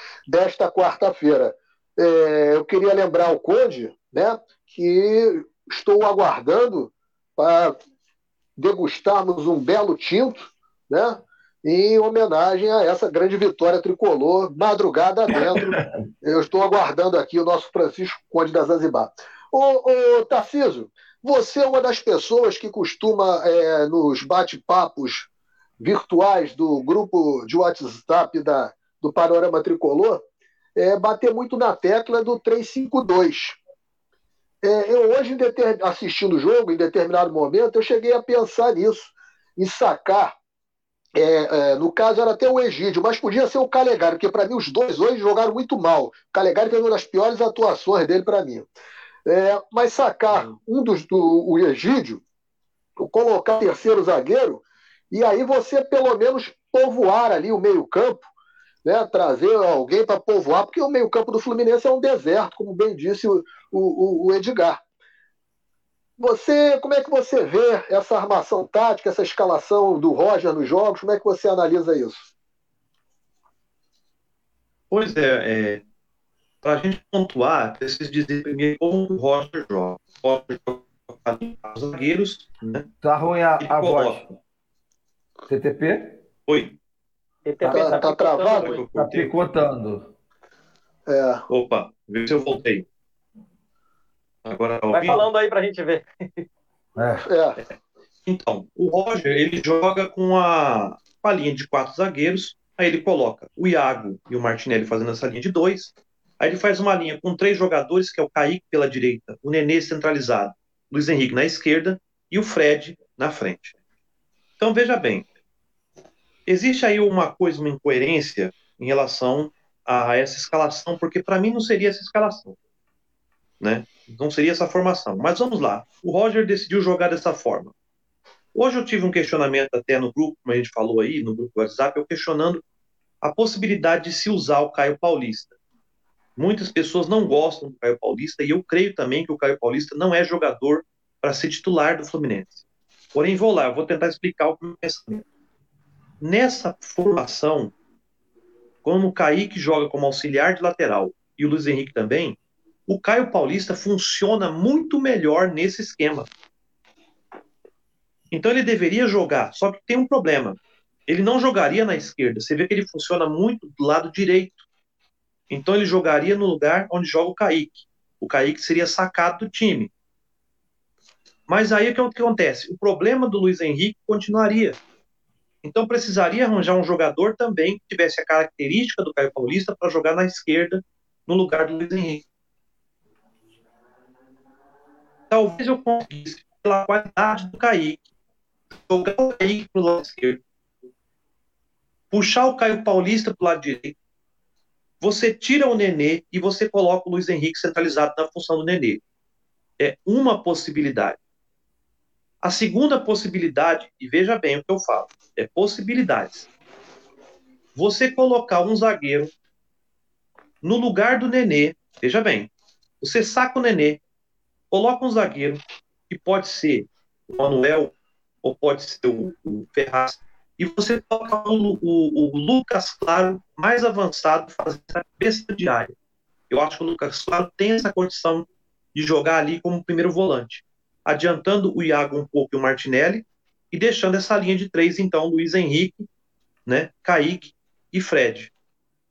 desta quarta-feira. É, eu queria lembrar o Conde né, que estou aguardando para degustarmos um belo tinto, né? em homenagem a essa grande vitória tricolor, madrugada dentro. Eu estou aguardando aqui o nosso Francisco Conde da Zanzibar. Ô, ô Tarciso, você é uma das pessoas que costuma, é, nos bate-papos virtuais do grupo de WhatsApp da, do Panorama Tricolor, é, bater muito na tecla do 352. É, eu hoje, assistindo o jogo, em determinado momento, eu cheguei a pensar nisso, em sacar é, é, no caso era até o Egídio, mas podia ser o Calegari, porque para mim os dois hoje jogaram muito mal. O Calegari teve uma das piores atuações dele para mim. É, mas sacar um dos do o Egídio, colocar terceiro zagueiro, e aí você pelo menos povoar ali o meio-campo, né, trazer alguém para povoar, porque o meio-campo do Fluminense é um deserto, como bem disse o, o, o Edgar. Você, como é que você vê essa armação tática, essa escalação do Roger nos jogos? Como é que você analisa isso? Pois é, é para a gente pontuar, preciso dizer primeiro como o Roger joga. O Roger joga os zagueiros. Né? Tá ruim a, a voz. TTP? Oi. TTP tá, tá, tá travado? Tá picotando. É. Opa, vê se eu voltei. Agora tá Vai falando aí para a gente ver. É. é. Então, o Roger, ele joga com a, com a linha de quatro zagueiros, aí ele coloca o Iago e o Martinelli fazendo essa linha de dois, aí ele faz uma linha com três jogadores, que é o Kaique pela direita, o Nenê centralizado, Luiz Henrique na esquerda e o Fred na frente. Então, veja bem, existe aí uma coisa, uma incoerência em relação a essa escalação, porque para mim não seria essa escalação, né? Não seria essa formação. Mas vamos lá. O Roger decidiu jogar dessa forma. Hoje eu tive um questionamento até no grupo, como a gente falou aí, no grupo WhatsApp, eu questionando a possibilidade de se usar o Caio Paulista. Muitas pessoas não gostam do Caio Paulista e eu creio também que o Caio Paulista não é jogador para ser titular do Fluminense. Porém, vou lá, vou tentar explicar o meu pensamento. Nessa formação, como o Kaique joga como auxiliar de lateral e o Luiz Henrique também, o Caio Paulista funciona muito melhor nesse esquema. Então ele deveria jogar, só que tem um problema. Ele não jogaria na esquerda. Você vê que ele funciona muito do lado direito. Então ele jogaria no lugar onde joga o Kaique. O Kaique seria sacado do time. Mas aí o que acontece? O problema do Luiz Henrique continuaria. Então precisaria arranjar um jogador também que tivesse a característica do Caio Paulista para jogar na esquerda no lugar do Luiz Henrique. Talvez eu conseguisse, pela qualidade do Kaique, jogar o Kaique para o lado esquerdo, puxar o Caio Paulista para o lado direito, você tira o Nenê e você coloca o Luiz Henrique centralizado na função do Nenê. É uma possibilidade. A segunda possibilidade, e veja bem o que eu falo, é possibilidades. Você colocar um zagueiro no lugar do Nenê, veja bem, você saca o Nenê, coloca um zagueiro, que pode ser o Manuel ou pode ser o, o Ferraz, e você coloca o, o, o, Lucas Claro mais avançado fazendo essa besta de área. Eu acho que o Lucas Claro tem essa condição de jogar ali como primeiro volante adiantando o Iago um pouco e o Martinelli, e deixando essa linha de três, então, Luiz Henrique, né, Kaique e Fred.